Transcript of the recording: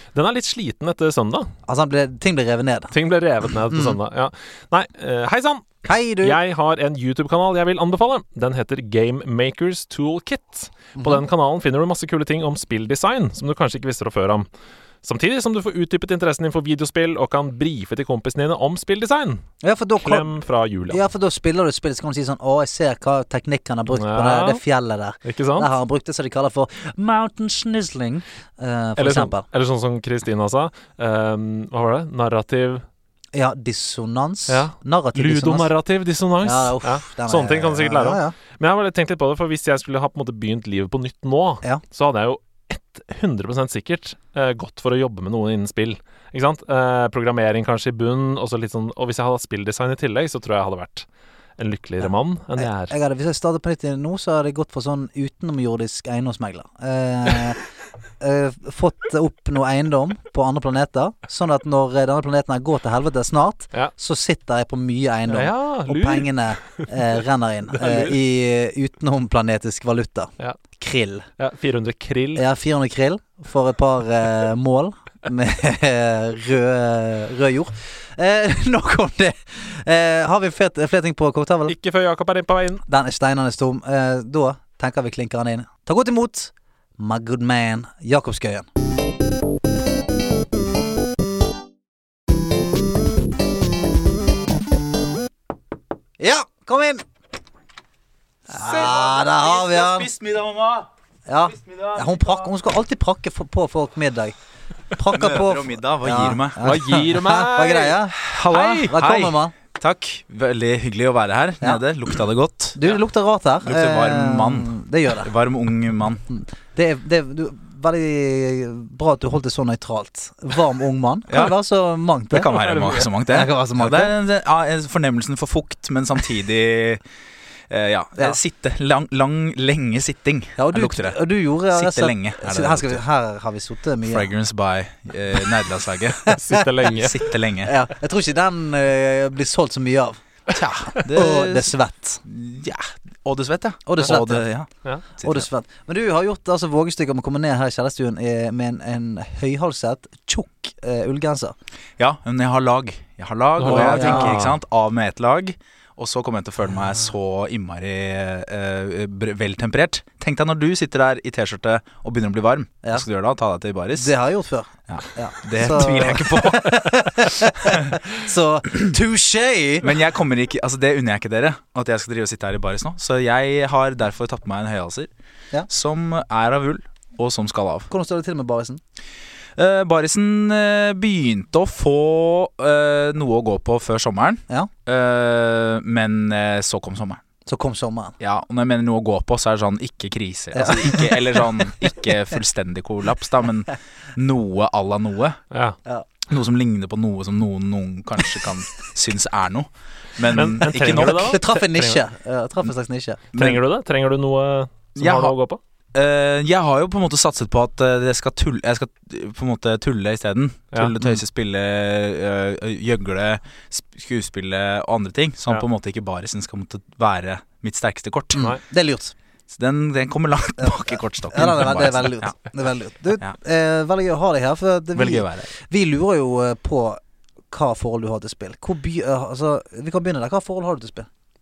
Den er litt sliten etter søndag. Altså, han ble, ting blir revet ned. Ting ble revet ned på Mm. søndag. Ja. Nei, eh, hei sann! Hei, du! Jeg har en YouTube-kanal jeg vil anbefale. Den heter Gamemakers Toolkit. Mhm. På den kanalen finner du masse kule ting om spilldesign som du kanskje ikke visste fra før om. Samtidig som du får utdypet interessen din for videospill og kan brife til kompisene dine om spilldesign. Ja, for da kan, Klem fra Julia. ja, for da spiller du et spill, så kan du si sånn Å, jeg ser hva teknikk han har brukt på det, Ja. det fjellet der. Ikke Der sant? har han brukt det som de kaller for mountain snizzling, eh, for Eller sånn, eksempel. eller sånn som Kristina sa. ehm, hva var det? Narrativ Ja, dissonans. Ja. Narrativ dissonans. Ludonarrativ dissonans. Ja, uff, Ja. den er- Sånne ting kan du sikkert lære om. Ja, ja. Men jeg har bare tenkt litt på det, for hvis jeg skulle ha på en måte begynt livet på nytt nå, Ja. så hadde jeg jo 100 sikkert eh, gått for å jobbe med noen innen spill. Ikke sant? Eh, programmering kanskje i bunn, og, så litt sånn, og hvis jeg hadde hatt spilldesign i tillegg, så tror jeg jeg hadde vært en lykkeligere mann enn jeg Jeg, er. jeg hadde, hvis jeg startet på nytt igjen nå, så hadde jeg gått for sånn utenomjordisk eiendomsmegler. Eh, eh, fått opp noe eiendom på andre planeter, sånn at når eh, denne planeten her går til helvete snart, Ja. så sitter jeg på mye eiendom. Ja, Og lur. pengene eh, renner inn Det er eh, i utenomplanetisk valuta. Ja. Krill. Ja, 400 krill. Jeg har 400 krill for et par eh, mål med rød, rød jord. Eh, nok om det. Eh, har vi fet- flere ting på korktavlen? Ikke før Jakob er inne på veien. Den er steinende tom. Eh, da tenker vi klinker han inn. Ta godt imot my good man Jakob Skøyen. Ja, kom inn! Ja, der har vi han. Spist middag, mamma. Ja. Spist middag. Ja, hun, prakker, hun skal alltid prakke for- på folk middag. Prakker på Møter og middag, hva gir du meg? Hva gir du meg? Hva er greia? Halla. Hei. Velkommen, mann. Takk. Veldig hyggelig å være her Ja. nede. Lukta det godt. Du, det lukter rart her. Lukter varm Eh, mann. Det gjør det. Varm, ung mann. Det er, det er, du, veldig bra at du holdt det så nøytralt. Varm ung mann. Kan Ja. det være så mangt, Det kan være ma- så mangt, det. Det kan være så mangt, ja, det er en- ja, en fornemmelsen for fukt, men samtidig eh, ja. Ja. Sitte. Lang, lang, lenge sitting. Ja, og du, Her lukter det. Og du gjorde rett og Sitte slett- lenge. Er det her, det skal vi, lukter. her har vi sittet mye. Fragrance by eh, nederlandslaget. Sitte lenge. Sitte lenge. Ja, jeg tror ikke den eh, blir solgt så mye av. Tja. Det, Og det er svett. ja. Og det svett, ja. Og det svett, ja. Ja. Sitter. Og det er svett. Men du har gjort altså, vågestykker om å komme ned her i kjellerstuen eh, med en, en høyhalset, tjukk eh, ullgenser. Ja, men jeg har lag. Jeg har lag, Du har og jeg lag, ja. tenker, ikke sant, av med ett lag. Og så kommer jeg til å føle meg så innmari eh, br- veltemperert. Tenk deg når du sitter der i T-skjorte og begynner å bli varm. Ja. Hva skal du gjøre da? Ta deg til baris? Det har jeg gjort før. Ja. Ja. Det så, tviler jeg ikke på. Så touché! Men jeg kommer ikke, altså det unner jeg ikke dere, at jeg skal drive og sitte her i baris nå. Så jeg har derfor tatt på meg en høyhalser Ja. som er av ull, og som skal av. Hvordan står det til med barisen? Eh, Barisen eh, begynte å få eh, noe å gå på før sommeren, Ja. Eh, men eh, så kom sommeren. Så kom sommeren. Ja, og når jeg mener noe å gå på, så er det sånn ikke krise. Ja. Altså, ikke, eller sånn ikke fullstendig kollaps, da, men noe à la noe. Ja. Noe som ligner på noe som noen, noen kanskje kan synes er noe. Men, Men- men ikke trenger du nok. det da? Det traff en Trenger- nisje. Ja, det traff en slags nisje. Trenger du det? Trenger du noe som Jeg har har- noe å gå på? Eh, jeg har jo på en måte satset på at eh, jeg skal tulle, jeg skal eh, på en måte tulle isteden. Ja. Mm. Tulle, tøyse, spille, eh, gjøgle, sp- skuespille og andre ting. Sånn Ja. på en måte ikke barisen skal måtte være mitt sterkeste kort. Nei. Det er lurt. Så den, den kommer langt bak i kortstokken. Ja, det, er, det er veldig Barisen. lurt. Det er veldig lurt. Du, Ja. eh, veldig gøy å ha deg her. For det, Ja, veldig vi, gøy å være her. vi lurer jo eh, på hva forhold du har til spill. Hvor by, eh, altså, vi kan begynne der. Hva forhold har du til spill?